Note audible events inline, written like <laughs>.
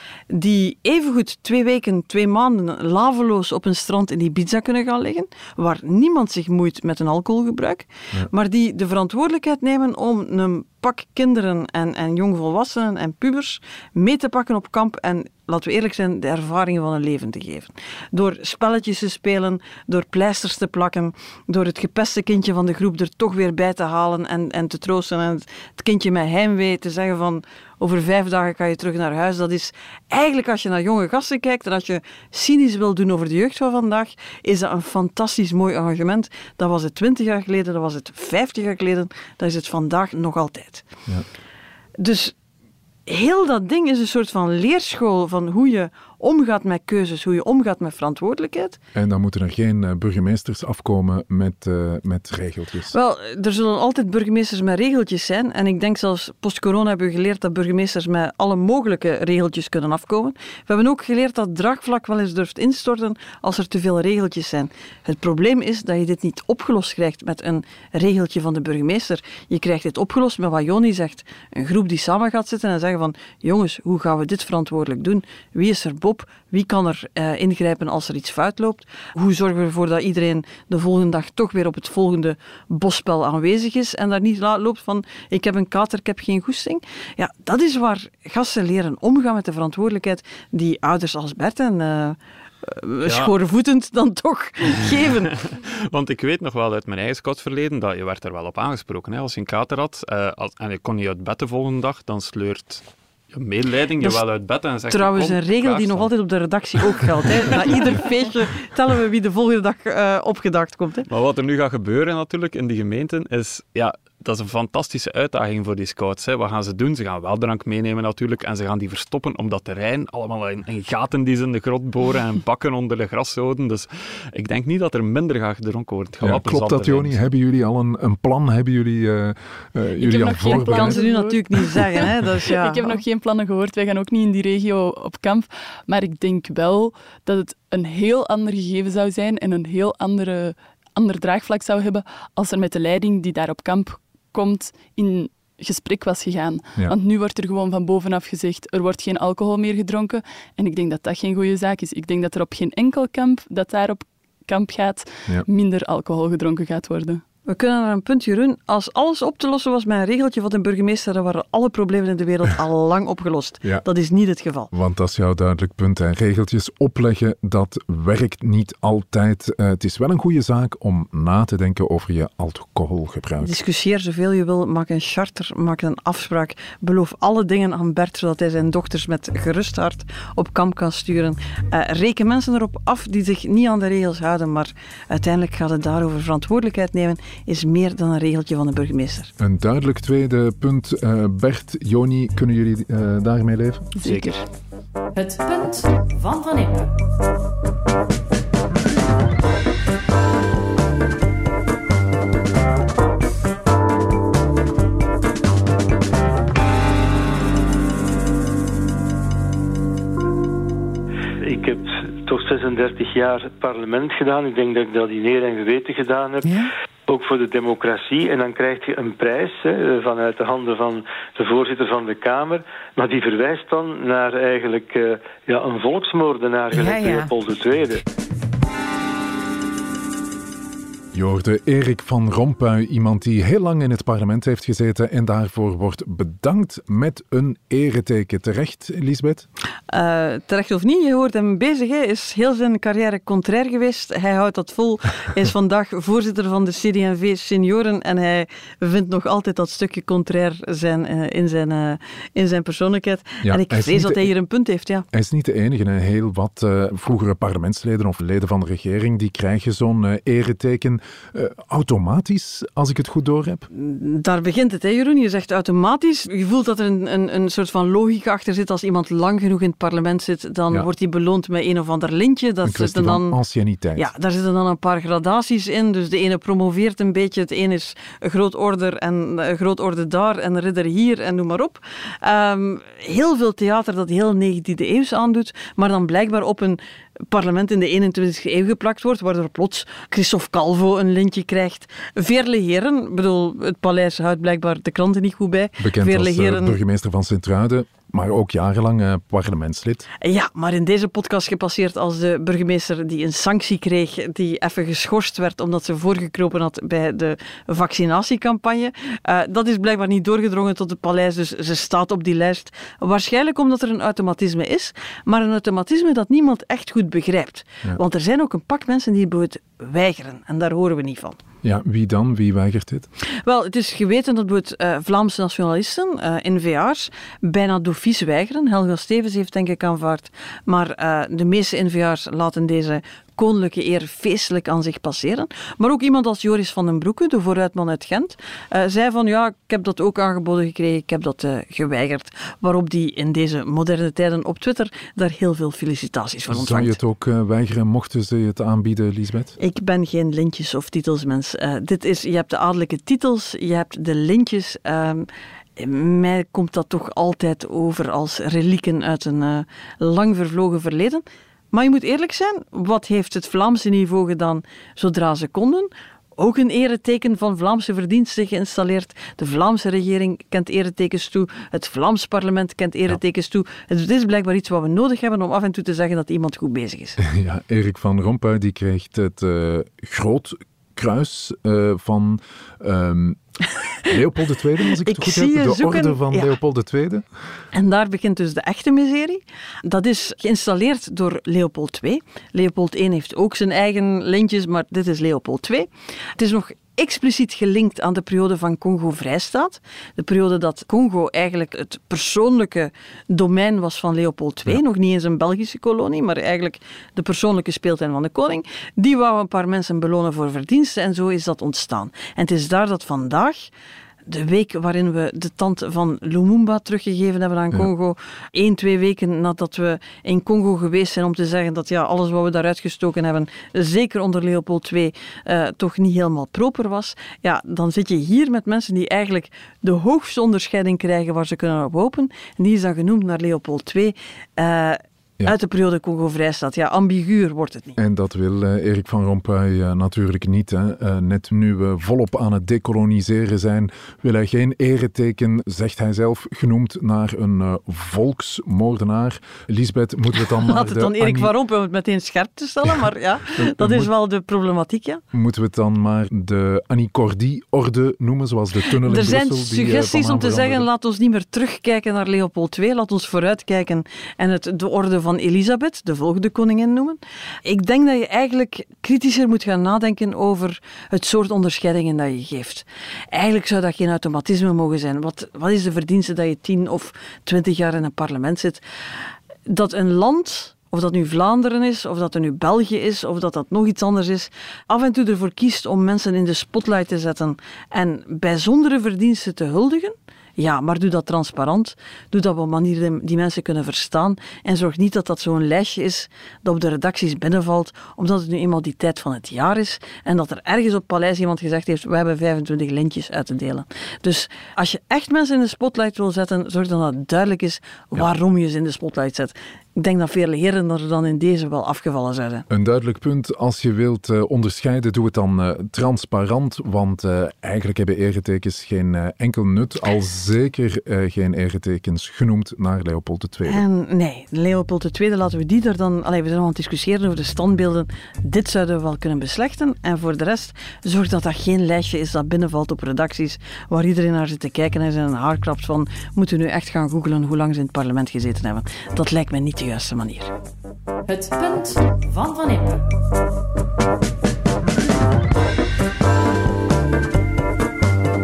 Die evengoed twee weken, twee maanden laveloos op een strand in Ibiza kunnen gaan liggen, waar niemand zich moeit met een alcoholgebruik, maar die de verantwoordelijkheid nemen om een pak kinderen en, en jongvolwassenen en pubers mee te pakken op kamp en laten we eerlijk zijn, de ervaringen van een leven te geven. Door spelletjes te spelen, door pleisters te plakken, door het gepeste kindje van de groep er toch weer bij te halen en, en te troosten en het kindje met heimwee te zeggen van over vijf dagen kan je terug naar huis. Dat is eigenlijk als je naar jonge gasten kijkt en als je cynisch wil doen over de jeugd van vandaag, is dat een fantastisch mooi engagement. Dat was het twintig jaar geleden, dat was het vijftig jaar geleden, dat is het vandaag nog altijd. Ja. Dus heel dat ding is een soort van leerschool van hoe je omgaat met keuzes, hoe je omgaat met verantwoordelijkheid. En dan moeten er geen eh, burgemeesters afkomen met, uh, met regeltjes. Wel, er zullen altijd burgemeesters met regeltjes zijn. En ik denk zelfs post-corona hebben we geleerd dat burgemeesters met alle mogelijke regeltjes kunnen afkomen. We hebben ook geleerd dat draagvlak wel eens durft instorten als er te veel regeltjes zijn. Het probleem is dat je dit niet opgelost krijgt met een regeltje van de burgemeester. Je krijgt dit opgelost met wat Joni zegt. Een groep die samen gaat zitten en zeggen van jongens, hoe gaan we dit verantwoordelijk doen? Wie is er wie kan er uh, ingrijpen als er iets fout loopt? Hoe zorgen we ervoor dat iedereen de volgende dag toch weer op het volgende bosspel aanwezig is en daar niet loopt van ik heb een kater, ik heb geen goesting? Ja, dat is waar gasten leren omgaan met de verantwoordelijkheid die ouders als Bert en... Uh, ja. schoorvoetend dan toch <laughs> geven. Want ik weet nog wel uit mijn eigen scoutsverleden dat je werd er wel op aangesproken. Hè. Als je een kater had uh, als, en je kon niet uit bed de volgende dag, dan sleurt medeleiding je wel uit bed en zegt... Trouwens, een regel die nog altijd op de redactie ook geldt. Hè. Na <laughs> ieder feestje tellen we wie de volgende dag uh, opgedacht komt. Hè. Maar wat er nu gaat gebeuren natuurlijk in die gemeenten is... Ja, dat is een fantastische uitdaging voor die scouts. Hè. Wat gaan ze doen? Ze gaan wel drank meenemen natuurlijk en ze gaan die verstoppen op dat terrein. Allemaal in, in gaten die ze in de grot boren en bakken onder de graszoden. Dus ik denk niet dat er minder gaat gedronken worden. Ja, klopt dat, Joni? Hebben jullie al een, een plan? Hebben jullie, uh, uh, jullie al voorbereid? Dat kan ze nu natuurlijk niet zeggen. Hè? Dus, ja. <laughs> Ik heb nog geen plannen gehoord. Wij gaan ook niet in die regio op kamp. Maar ik denk wel dat het een heel ander gegeven zou zijn en een heel andere ander draagvlak zou hebben als er met de leiding die daar op kamp komt in gesprek was gegaan. Want nu wordt er gewoon van bovenaf gezegd, er wordt geen alcohol meer gedronken. En ik denk dat dat geen goede zaak is. Ik denk dat er op geen enkel kamp dat daar op kamp gaat, minder alcohol gedronken gaat worden. We kunnen naar een punt, Jeroen. Als alles op te lossen was met een regeltje van de burgemeester, dan waren alle problemen in de wereld <laughs> al lang opgelost. Ja. Dat is niet het geval. Want dat is jouw duidelijk punt. Hè. Regeltjes opleggen, dat werkt niet altijd. Uh, het is wel een goede zaak om na te denken over je alcoholgebruik. Discussieer zoveel je wil, maak een charter, maak een afspraak. Beloof alle dingen aan Bert, zodat hij zijn dochters met gerust hart op kamp kan sturen. Uh, reken mensen erop af die zich niet aan de regels houden, maar uiteindelijk gaat het daarover verantwoordelijkheid nemen is meer dan een regeltje van de burgemeester. Een duidelijk tweede punt. Uh, Bert, Joni, kunnen jullie uh, daarmee leven? Zeker. Het punt van Van Impe. Ik heb toch 36 jaar parlement gedaan. Ik denk dat ik dat in eer en geweten gedaan heb. Ja? Ook voor de democratie. En dan krijg je een prijs hè, vanuit de handen van de voorzitter van de Kamer. Maar die verwijst dan naar eigenlijk uh, ja, een volksmoordenaar, gelijk ja, ja. Leopold II. Je hoorde Erik van Rompuy, iemand die heel lang in het parlement heeft gezeten en daarvoor wordt bedankt met een ereteken. Terecht, Lisbeth? Uh, terecht of niet, je hoort hem bezig. Hij is heel zijn carrière contrair geweest. Hij houdt dat vol. Hij <laughs> is vandaag voorzitter van de CD&V Senioren en hij vindt nog altijd dat stukje contrair zijn, uh, in, zijn, uh, in zijn persoonlijkheid. Ja, en ik vrees dat hij hier een punt heeft, ja. Hij is niet de enige. Heel wat vroegere parlementsleden of leden van de regering, die krijgen zo'n ereteken uh, automatisch, als ik het goed door heb? Daar begint het, hè, Jeroen. Je zegt automatisch. Je voelt dat er een, een, een soort van logica achter zit. Als iemand lang genoeg in het parlement zit, dan wordt hij beloond met een of ander lintje. Dat een dan, anciëniteit. Ja, daar zitten dan een paar gradaties in. Dus de ene promoveert een beetje. Het ene is een groot order en een groot orde daar en een ridder hier en noem maar op. Um, heel veel theater dat heel 19e eeuws aandoet, maar dan blijkbaar op een parlement in de 21e eeuw geplakt wordt, waardoor plots Christophe Calvo een lintje krijgt. Veerle Heren, bedoel, het paleis houdt blijkbaar de kranten niet goed bij. Bekend Veerle als uh, burgemeester van Sint-Truiden. Maar ook jarenlang uh, parlementslid. Ja, maar in deze podcast gepasseerd als de burgemeester die een sanctie kreeg, die even geschorst werd omdat ze voorgekropen had bij de vaccinatiecampagne. Uh, dat is blijkbaar niet doorgedrongen tot het paleis, dus ze staat op die lijst. Waarschijnlijk omdat er een automatisme is, maar een automatisme dat niemand echt goed begrijpt. Want er zijn ook een pak mensen die het weigeren en daar horen we niet van. Ja, wie dan? Wie weigert dit? Wel, het is geweten dat het uh, Vlaamse nationalisten, uh, eh, NVA's, bijna dofies weigeren. Helga Stevens heeft denk ik aanvaard. Maar uh, de meeste NVA's laten deze koninklijke eer feestelijk aan zich passeren. Maar ook iemand als Joris van den Broeke, de vooruitman uit Gent, zei van ja, ik heb dat ook aangeboden gekregen, ik heb dat geweigerd. Waarop die in deze moderne tijden op Twitter daar heel veel felicitaties voor ontvangt. Zou je het ook weigeren mochten ze het aanbieden, Lisbeth? Ik ben geen lintjes of titelsmens. dit is, je hebt de adellijke titels, je hebt de lintjes. Mij komt dat toch altijd over als relieken uit een lang vervlogen verleden. Maar je moet eerlijk zijn, wat heeft het Vlaamse niveau gedaan zodra ze konden? Ook een ereteken van Vlaamse verdiensten geïnstalleerd. De Vlaamse regering kent eretekens toe. Het Vlaams parlement kent eretekens toe. Het is blijkbaar iets wat we nodig hebben om af en toe te zeggen dat iemand goed bezig is. <laughs> Ja, Erik van Rompuy die kreeg het uh, groot kruis uh, van um, <laughs> Leopold II, als ik, het goed heb. De zoeken, orde van ja. Leopold II. En daar begint dus de echte miserie. Dat is geïnstalleerd door Leopold II. Leopold I heeft ook zijn eigen lintjes, maar dit is Leopold II. Het is nog expliciet gelinkt aan de periode van Congo-Vrijstaat. De periode dat Congo eigenlijk het persoonlijke domein was van Leopold II. Nog niet eens een Belgische kolonie, maar eigenlijk de persoonlijke speeltuin van de koning. Die wou een paar mensen belonen voor verdiensten en zo is dat ontstaan. En het is daar dat vandaag de week waarin we de tand van Lumumba teruggegeven hebben aan Congo. Eén, twee weken nadat we in Congo geweest zijn om te zeggen dat ja, alles wat we daaruit gestoken hebben, zeker onder Leopold II, uh, toch niet helemaal proper was. Ja, dan zit je hier met mensen die eigenlijk de hoogste onderscheiding krijgen waar ze kunnen op hopen. En die is dan genoemd naar Leopold II. Uh, uit de periode Congo-Vrijstaat. Ja, ambiguur wordt het niet. En dat wil uh, Erik van Rompuy uh, natuurlijk niet. Hè. Uh, net nu we volop aan het decoloniseren zijn, wil hij geen ereteken, zegt hij zelf, genoemd naar een volksmoordenaar. Lisbeth, moeten we het dan <laughs> maar... Laat het dan Erik van Rompuy om het meteen scherp te stellen, maar ja, <laughs> dat is wel de problematiek, ja. Moeten we het dan maar de Annie Cordy-orde noemen, zoals de tunnel in er Brussel? Er zijn suggesties om te zeggen, laat ons niet meer terugkijken naar Leopold II, laat ons vooruitkijken en het de orde van Elisabeth, de volgende koningin, noemen. Ik denk dat je eigenlijk kritischer moet gaan nadenken over het soort onderscheidingen dat je geeft. Eigenlijk zou dat geen automatisme mogen zijn. Wat, wat is de verdienste dat je tien of twintig jaar in een parlement zit? Dat een land of dat nu Vlaanderen is, of dat er nu België is, of dat dat nog iets anders is, af en toe ervoor kiest om mensen in de spotlight te zetten en bijzondere verdiensten te huldigen, ja, maar doe dat transparant. Doe dat op een manier die mensen kunnen verstaan. En zorg niet dat dat zo'n lijstje is dat op de redacties binnenvalt, omdat het nu eenmaal die tijd van het jaar is. En dat er ergens op Paleis iemand gezegd heeft: we hebben 25 lintjes uit te delen. Dus als je echt mensen in de spotlight wil zetten, zorg dan dat het duidelijk is waarom je ze in de spotlight zet. Ik denk dat veel heren er dan in deze wel afgevallen zijn. Een duidelijk punt. Als je wilt uh, onderscheiden, doe het dan uh, transparant. Want uh, eigenlijk hebben eretekens geen enkel nut. Al zeker geen eretekens genoemd naar Leopold II. En nee, Leopold II, laten we die er dan... Allee, we zijn al aan het discussiëren over de standbeelden. Dit zouden we wel kunnen beslechten. En voor de rest, zorg dat dat geen lijstje is dat binnenvalt op redacties waar iedereen naar zit te kijken en zijn haar krapt van moeten we nu echt gaan googelen hoe lang ze in het parlement gezeten hebben. Dat lijkt me niet juiste manier. Het punt van Van Impe.